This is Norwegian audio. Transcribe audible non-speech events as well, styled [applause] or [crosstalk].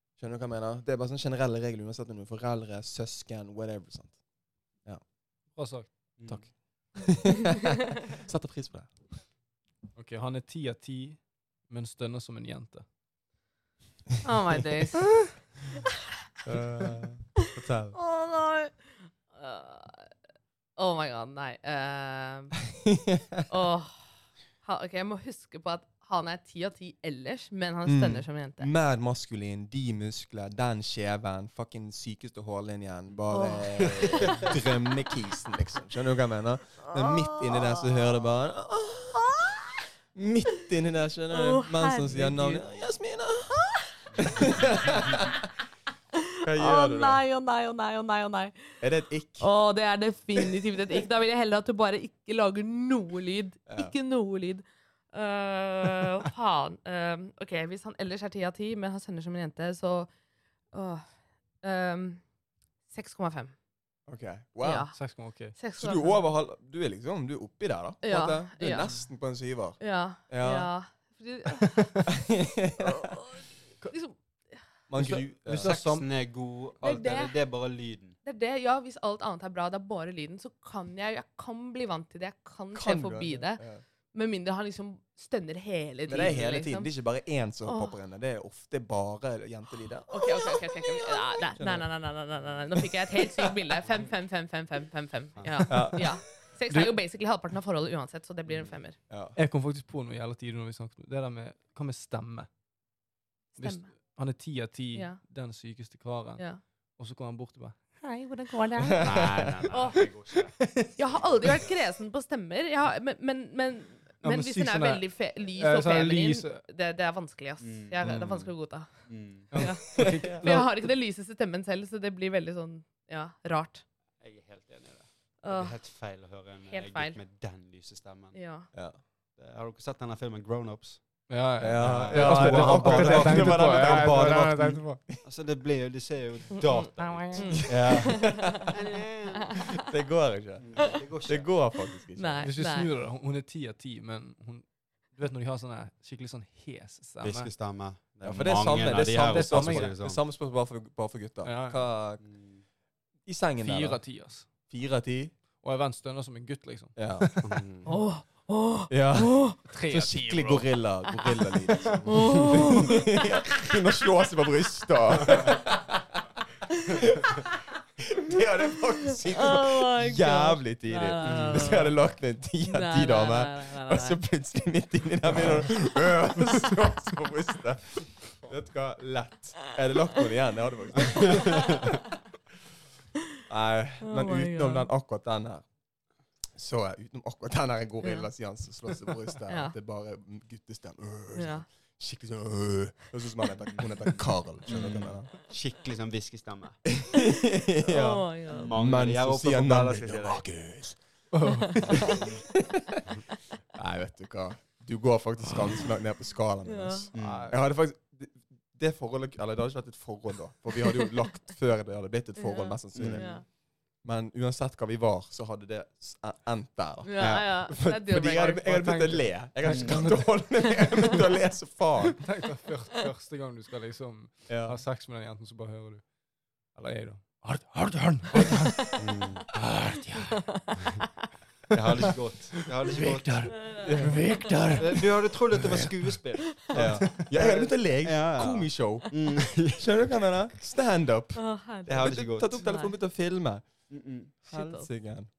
Skjønner du hva jeg mener? Det er bare sånn generelle regler uansett om du er foreldre, søsken, whatever. sant? Ja. Bra sagt. Takk. Setter pris på det. Ok, Han er ti av ti, men stønner som en jente. Oh my days. Å Eh, fortell. nei. Uh, oh my god, nei. Um, åh. Ha- ok, jeg må huske på at han er ti av ti ellers, men han Mm. stønner som en jente. Mad maskulin, de muskler, den kjeven, fucking sykeste hårlinjen. Bare [laughs] drømmekisen, liksom. Skjønner du hva jeg mener? Men midt inni der så hører du bare Midt inni der, skjønner du? Å, Menn som sier herregud. navnet Jasmina! Hva Å gjør du da? nei, å nei, å nei, å nei. Å nei. Er det et ikk? Å, det er definitivt et ikke. Da vil jeg heller at du bare ikke lager noe lyd. Ja. Ikke noe lyd. Øh, faen. Øhm, ok, hvis han ellers er ti av ti, men han sender som en jente, så åh, Ehm, øhm, 6,5. Ok, wow. Ja. Seks kommer ok. 6,5. Så du er over halv... Du er liksom du er oppi der, da? på en Ja, måte. Du er ja. nesten på en syver. Ja. ja. Ja. [laughs] Fordi, liksom, Man Hvis du- gru... eh, hvis du- Ja. Sexen er god, alt Det det er er det. det, det er bare lyden. det er det, ja, hvis alt annet er bra, det er bare lyden, så kan jeg jeg kan bli vant til det. Jeg kan, Kan se du forbi det. det? Ja. Med mindre han liksom stønner hele Men tiden. det er hele liksom. tiden. Det er ikke bare én som Åh. popper inn. Det er ofte bare jentelyder. Ok, ok, ok. ok, ok. Ja, Nei, nei, nei, nei, nei, nei, nei, nei. Nå fikk jeg et helt sykt bilde. 5, 5, 5, 5, 5, 5, 5. Ja. ja. Sex er jo basically halvparten av forholdet uansett, så det blir en femmer. Ja. Jeg kom faktisk på noe jævla tidlig når vi snakket om det. der med, Hva med stemme? Hvis- Stemme. Han er ti av ti, Ja. den sykeste karen. Ja. Og så kommer han bort og bare Hei, hvordan går det? Nei, nei, nei. Åh. det går ikke. [laughs] Jeg har aldri vært kresen på stemmer. Jeg har, men men, men, Ja, men men hvis sykt den er sånn der- veldig fe lys Eh, og sånn feminin, lys, eh. det, det er vanskelig, ass. Mm. Jeg, det er Mm. vanskelig å godta. Mm. [laughs] Ja. «Ok, For jeg [laughs] la- har ikke den lyseste stemmen selv, så det blir veldig sånn, ja, rart. Jeg er helt enig i det. Det er Åh, helt feil å høre en Helt eh, feil. gutt med den lyse stemmen. ja. Ja. Eh, Har dere sett denne filmen Grownups? Ja, ja. Ja, Ja, altså, det var han akkurat det jeg badevakten. tenkte Det var på. den Ja, med det var den jeg badevakten. tenkte på. Altså, det blir jo, det ser jo data ut. [laughs] [laughs] Det går ikke. Mm, Det går Det ikke. går faktisk ikke. Nei, Hvis du nei. snur det, da, hun er ti av ti, men hun Du vet når de har sånn her skikkelig sånn hes stemme? Hviskestemme. Ja, for det er samme, mange det av er de samme, her det er samme, også, greie. liksom. Det er samme spørsmål bare for, bare for gutter. Ja, ja. Hva, Mm. I sengen der, Fire da? av ti, ass. Fire av ti? Og jeg venn stønner som en gutt, liksom. Ja. Mm. Åh, åh, ja. åh. Tre Så av ti, skikkelig bro. gorilla gorillalyd. liksom. Åh. [laughs] Begynner å slå seg på [laughs] brystet. Det hadde jeg faktisk sittet Oh my God. jævlig Nei, tidlig. nei, nei, Hvis jeg hadde lagt ned en ti av Nei, ti nei, dame, nei, nei, nei, og så nei. plutselig midt inni der begynner hun å øh, slå seg på brystet. Vet du hva? Lett. Jeg hadde lagt noen igjen. Det hadde jeg faktisk. Nei, men Oh my utenom God. den akkurat den her så eh, utenom akkurat den her gorillasiansen som slår seg på brystet, [laughs] Ja. at det er bare guttestem. Øh, [laughs] Ja. Skikkelig sånn øh. Høres ut som han heter, hun heter Carl. Skjønner du hva [laughs] jeg Skikkelig sånn [laughs] hviskestemme. mener? [laughs] ja. Oh my God. Men Jeg er så oppe sier på Bella, navnet skal mitt jeg si deg. Markus. [laughs] Nei, vet du hva. Du går faktisk ganske langt ned på skalaen min. Ja. ass. Mm. Jeg hadde faktisk det- det forholdet, eller det hadde ikke vært et forhold da, for vi hadde jo lagt før det hadde blitt et forhold, Ja. mest sannsynlig. Ja. Men uansett hva vi var, så hadde det s- e, endt der. da. Ja, Mm, ja. For, Det er fordi jeg hadde, jeg hadde begynt å le. Jeg hadde ikke klart å holde meg. Jeg hadde begynt å le så faen. Tenk deg først, første gang du skal liksom ha sex med den jenten, så bare hører du Eller jeg, da. Har du- Har du han? Har du han? [laughs] Har du han? Det hadde ikke gått. Det hadde ikke [laughs] gått. Victor! Victor! Eh, Du hadde trodd at det var skuespill. Ja. Jeg hadde begynt å le. Ja, ja. Komishow. Mm. Skjønner du hva jeg mener? Standup. Å, herregud. Det hadde ikke gått. Tatt opp telefonen, begynt å filme. Mm-mm. Shit, altså. ass. Helsike. mm,